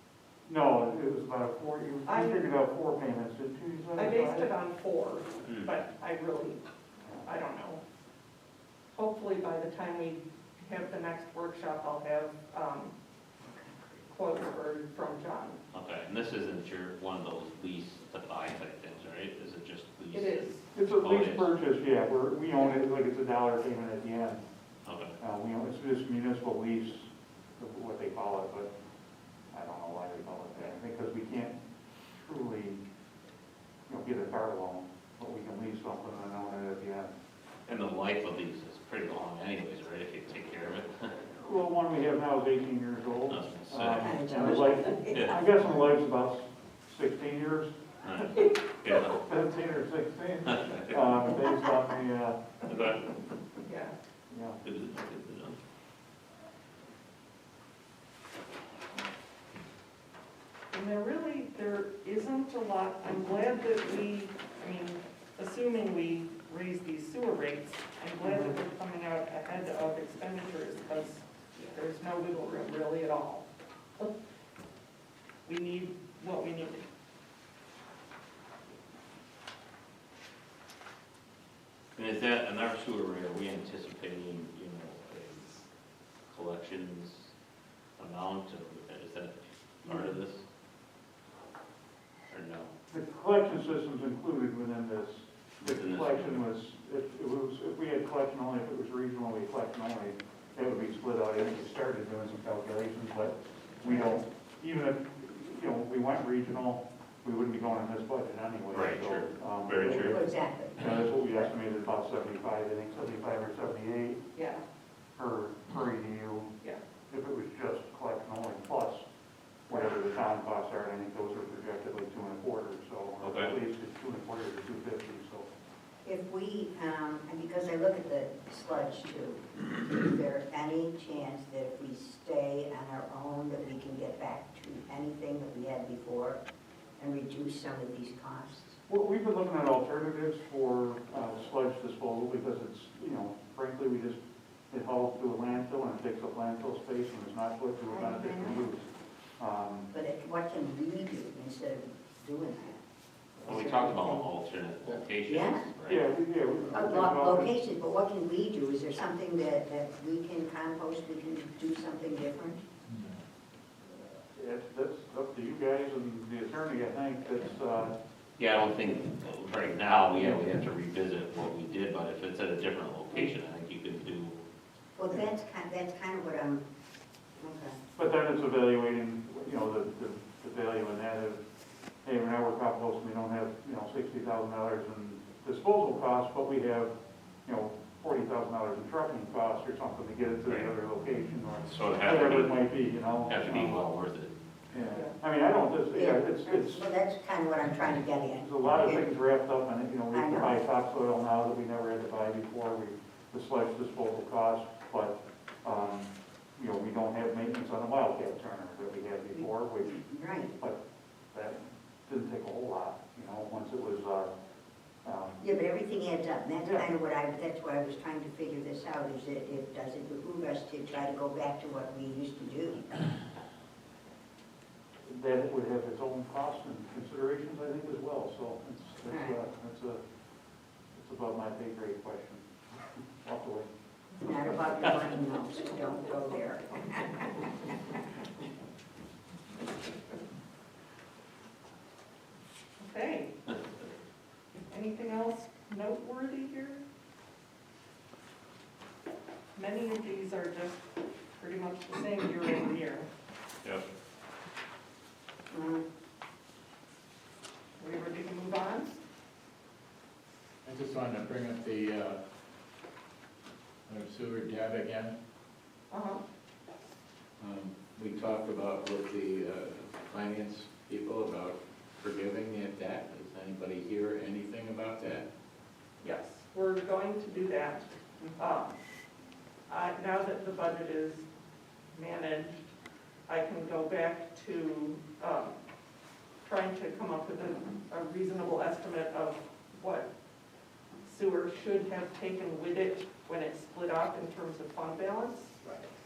No, it was about a four, you I- you figured out four payments, did two, you said? I based it five? on four, Hmm. but I really, I don't know. Hopefully by the time we have the next workshop, I'll have, um, quotes for, from John. Okay, and this isn't your, one of those lease to buy type things, right? Is it just lease? It is, It's a Oh, it lease is. purchase, yeah, we're, we own it, like it's a dollar payment at the end. Okay, Uh, we own, it's this municipal lease, what they call it, but I don't know why they call it that, because we can't truly, you know, get a car loan, but we can lease something and own it at the end. and the life of these is pretty long anyways, right, if you take care of it? Well, one we have now is eighteen years I old. was Um, gonna say. And the life, Yeah. I guess the life's about sixteen years, Alright. Yeah. fifteen or sixteen, uh, based on the, uh, Okay. yeah. yeah. Good to know, good to know. And there really, there isn't a lot, I'm glad that we, I mean, assuming we raise these sewer rates, I'm glad that we're coming out ahead of expenditures, because there's no wiggle room really at all. We need what we need. And is that, in our sewer rate, are we anticipating, you know, a collections amount, or is that part of this? Or no? The collection system's included within this. The Within this collection was, if it was, if we had collection only, if it was regional, we collection only, that would be split out. I think we started doing some calculations, but we don't, even if, you know, we went regional, we wouldn't be going in this budget anyway. Right, so, true. um, Very true. Exactly. you know, that's what we estimated, about seventy-five, I think seventy-five or seventy-eight Yeah, per, per EDU. Yeah. If it was just collection only plus whatever the town costs are, and I think those are projected like two and a quarter, so. or At Okay. least it's two and a quarter to two fifty, so. If we, um, and because I look at the sludge too, is there any chance that if we stay on our own, that we can get back to anything that we had before and reduce some of these costs? Well, we've been looking at alternatives for uh, sludge disposal because it's, you know, frankly, we just, it hauls to a landfill and it takes up landfill space and is not put to a beneficial use. Um, But it- what can we do instead of doing that? Well, we talked about alternate locations, Yeah. right? Yeah, we- yeah. we- Uh, lo- Locations, but what can we do? Is there something that, that we can compost, we can do something different? It's- That's up to you guys and the attorney, I think, that's, uh, Yeah, I don't think, uh, right now, yeah, we have to revisit what we did, but if it's at a different location, I think you could do, Well, that's kind, that's kind of what I'm, okay. But then it's evaluating, you know, the, the, the value in that of, hey, we're now we're composting, we don't have, you know, sixty thousand dollars in disposal costs, but we have, you know, forty thousand dollars in trucking costs or something to get it to the Right. other location or so it'd have whatever it to might be, you know? Um, be, have to be well worth it. Yeah, I mean, I don't, just yeah, it's, it's, Well, that's kind of what I'm trying to get at. there's a lot of things wrapped up in it, you know, we I know. buy topsoil now that we never had to buy before, we, the sludge disposal costs, but, um, you know, we don't have maintenance on the wildcat turner that we had before, which Right. that didn't take a whole lot, you know, once it was, uh, um, Yeah, but everything adds up, and that's Yeah. kind of what I, that's why I was trying to figure this out, is it, it, does it behoove us to try to go back to what we used to do? that it would have its own costs and considerations, I think, as well, so it's, it's, uh, Alright. it's a, it's above my pay grade question. Walk away. Not about your money, no, so don't go there. okay. Anything else noteworthy here? Many of these are just pretty much the same year over year. Mm. Yep. Um, We ready to move on? I just wanted to bring up the, uh, uh, sewer tab again. Uh-huh, Um, We talked about with the uh, finance people about forgiving that debt. Does anybody hear anything about that? yes, we're going to do that. Um, I, now that the budget is managed, I can go back to, um, trying to come up with a, a reasonable estimate of what sewer should have taken with it when it's split up in terms of fund balance.